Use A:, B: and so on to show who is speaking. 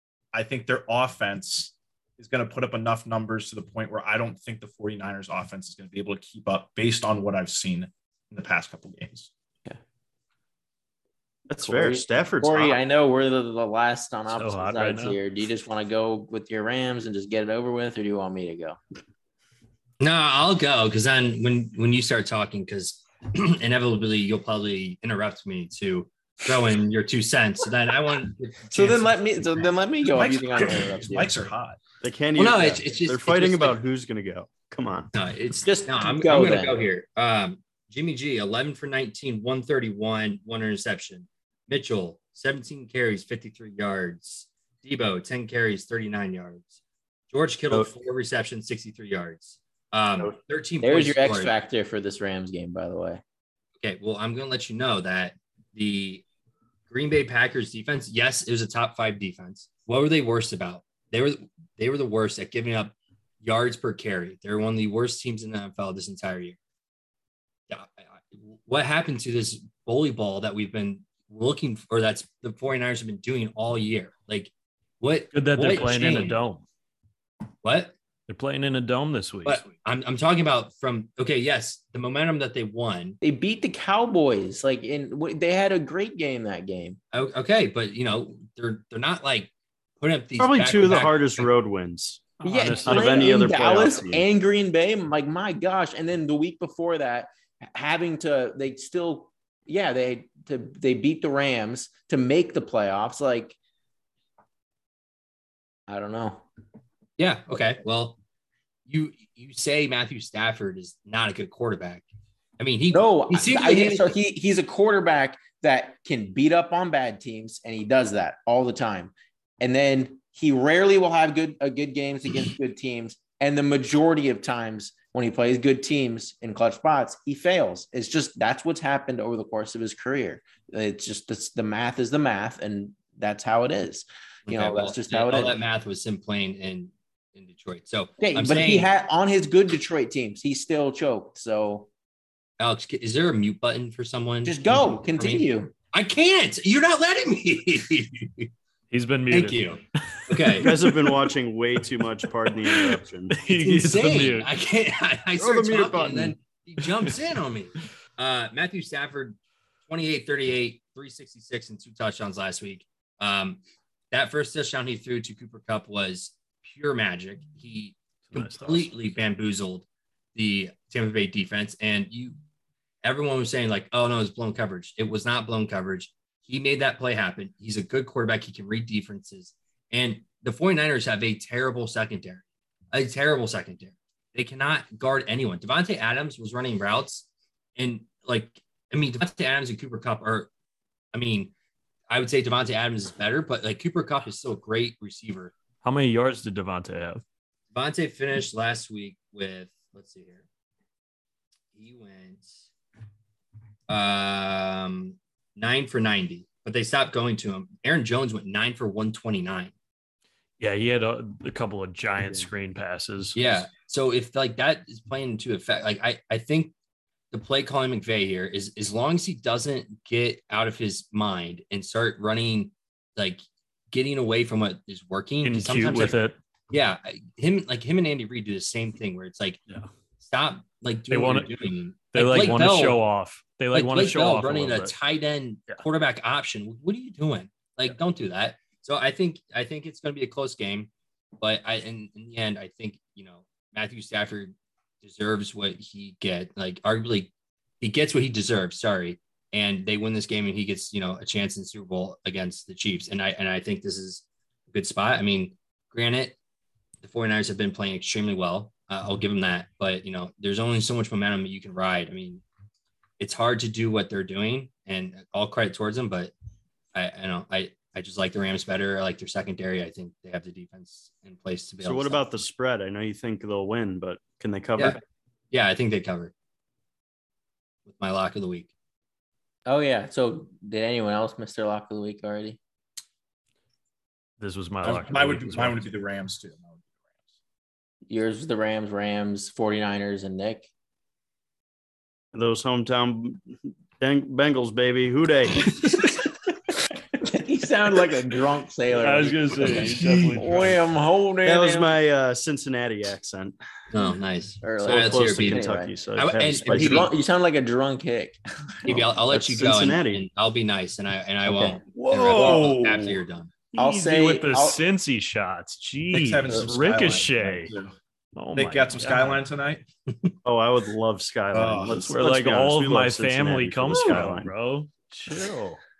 A: I think their offense is going to put up enough numbers to the point where I don't think the 49ers offense is going to be able to keep up based on what I've seen in the past couple games.
B: That's Corey, fair. Stafford's
C: Corey, hot. I know we're the, the last on opposite so sides right here. Do you just want to go with your Rams and just get it over with, or do you want me to go?
D: No, I'll go because then when when you start talking, because inevitably you'll probably interrupt me to throw in your two cents. So then I want.
C: So then let me. So then let me go.
A: Mics,
C: You think I'm gonna interrupt
A: his
C: you?
A: mics are hot.
B: They can't.
D: Well,
B: even,
D: no, it's- it's just-
B: they're fighting
D: just
B: about
D: like-
B: who's going to go. Come on.
D: No, it's
C: Just
D: no. I'm,
C: go
D: I'm gonna
C: then.
D: go here. Um, Jimmy G, 11 for 19, 131, one interception. Mitchell, 17 carries, 53 yards. Deebo, 10 carries, 39 yards. George Kittle, four receptions, 63 yards. Um, 13
C: There's
D: points
C: your X factor for this Rams game, by the way.
D: Okay, well, I'm going to let you know that the Green Bay Packers defense, yes, it was a top five defense. What were they worst about? They were they were the worst at giving up yards per carry. They're one of the worst teams in the NFL this entire year. Yeah, I- I- what happened to this bully ball that we've been looking for? That's the 49ers have been doing all year. Like, what?
E: Good that they're
D: what
E: playing in a dome.
D: What?
E: They're playing in a dome this week.
D: But I'm I'm talking about from okay, yes, the momentum that they won.
C: They beat the Cowboys. Like in, they had a great game that game.
D: Okay, but you know they're they're not like putting up these
B: Probably two of the hardest road wins.
C: Yeah,
E: Honestly.
B: out of
C: playing
B: any
C: in
B: other
C: Dallas and Green Bay. Like, my gosh! And then the week before that, having to, they still, yeah, they to they beat the Rams to make the playoffs. Like, I don't know.
D: Yeah. Okay. Well, you you say Matthew Stafford is not a good quarterback. I mean, he
C: No,
D: he
C: I, I- so he he's a quarterback that can beat up on bad teams, and he does that all the time. And then he rarely will have good uh, good games against good teams, and the majority of times when he plays good teams in clutch spots, he fails. It's just that's what's happened over the course of his career. It's just it's, the math is the math, and that's how it is. You know, that's just how it
D: all
C: is.
D: that math was him playing in in Detroit. So
C: Okay,
D: I'm
C: but
D: saying,
C: he had on his good Detroit teams, he still choked. So
D: Alex, is there a mute button for someone?
C: just go, continue.
D: I can't. You're not letting me.
E: He's been muted.
D: Thank you. Okay.
B: You guys have been watching way too much. Pardon the interruption.
E: He
D: It's
E: gets the
D: insane.
E: mute.
D: I can't. I, I
B: Throw the mute
D: talking
B: button.
D: and then he jumps in on me. Uh, Matthew Stafford, 28, 38, 366, and two touchdowns last week. Um, that first touchdown he threw to Cooper Kupp was pure magic. He
E: Nice
D: completely bamboozled the Tampa Bay defense. And you, everyone was saying, like, oh no, it's blown coverage. It was not blown coverage. He made that play happen. He's a good quarterback. He can read defenses. And the 49ers have a terrible secondary, a terrible secondary. They cannot guard anyone. Davante Adams was running routes. And like, I mean, Davante Adams and Cooper Kupp are, I mean, I would say Davante Adams is better, but like Cooper Kupp is still a great receiver.
E: How many yards did Davante have?
D: Davante finished last week with, let's see here. He went um nine for 90, but they stopped going to him. Aaron Jones went nine for 129.
E: Yeah, he had a, a couple of giant
B: Yeah.
E: screen passes.
D: Yeah. So if like that is playing into effect, like I, I think the play calling McVay here is as long as he doesn't get out of his mind and start running, like getting away from what is working.
E: Getting
D: 'cause
E: cute
D: sometimes,
E: with
D: like,
E: it.
D: yeah, him like him and Andy Reid do the same thing where it's like,
E: Yeah.
D: stop like
E: They
D: doing what
E: wanna-
D: you're doing.
E: They like,
D: Blake
E: want to show off. They like,
D: like
E: want to show
D: Bell
E: off
D: running
E: little
D: a tight end
E: Yeah.
D: quarterback option. What are you doing? Like, don't do that. So I think I think it's going to be a close game, but I in, in the end I think you know Matthew Stafford deserves what he get. Like arguably, he gets what he deserves. Sorry, and they win this game and he gets you know a chance in the Super Bowl against the Chiefs. And I and I think this is a good spot. I mean, granted, the 49ers have been playing extremely well. Uh, I'll give them that, but you know, there's only so much momentum that you can ride. I mean, it's hard to do what they're doing, and all credit towards them. But I, I know I, I just like the Rams better. I like their secondary. I think they have the defense in place to be
B: So
D: able.
B: what
D: to
B: about the spread? I know you think they'll win, but can they cover?
D: Yeah, yeah, I think they cover with my lock of the week.
C: Oh yeah. So did anyone else miss their lock of the week already?
E: This was my
A: Mine
E: luck.
A: mine would be mine would be the Rams too. Mine would be
C: Yours was the Rams, Rams, 49ers, and Nick.
B: Those hometown Beng- Bengals, baby. Who they?
C: you sound like a drunk sailor.
E: I was gonna say, he's definitely drunk.
C: Boy, I'm holding.
B: That was
C: him.
B: my uh, Cincinnati accent.
D: Oh, nice.
C: Or
D: So
C: like
D: let's
B: Close to
C: Kentucky.
B: Kentucky, so
D: I-
B: I had to
D: and- and
B: it
C: Drunk- you sound like a drunk hick.
D: Maybe I'll, I'll let
B: That's
D: you go,
B: Cincinnati.
D: and I'll be nice, and I and I
C: Okay.
D: won't.
E: Whoa.
D: After you're done.
C: I'll
E: Easy
C: say-
E: with the
C: I'll-
E: Cincy shots.
A: Nick's having some
E: Jeez, ricochet.
A: tonight.
E: Oh
A: Nick got some
E: God.
A: skyline tonight.
B: Oh, I would love Skyline.
A: Oh,
B: let's
E: Where
B: let's
E: like all of my family
B: for
E: comes
B: Skyline.
E: from, bro. Chill.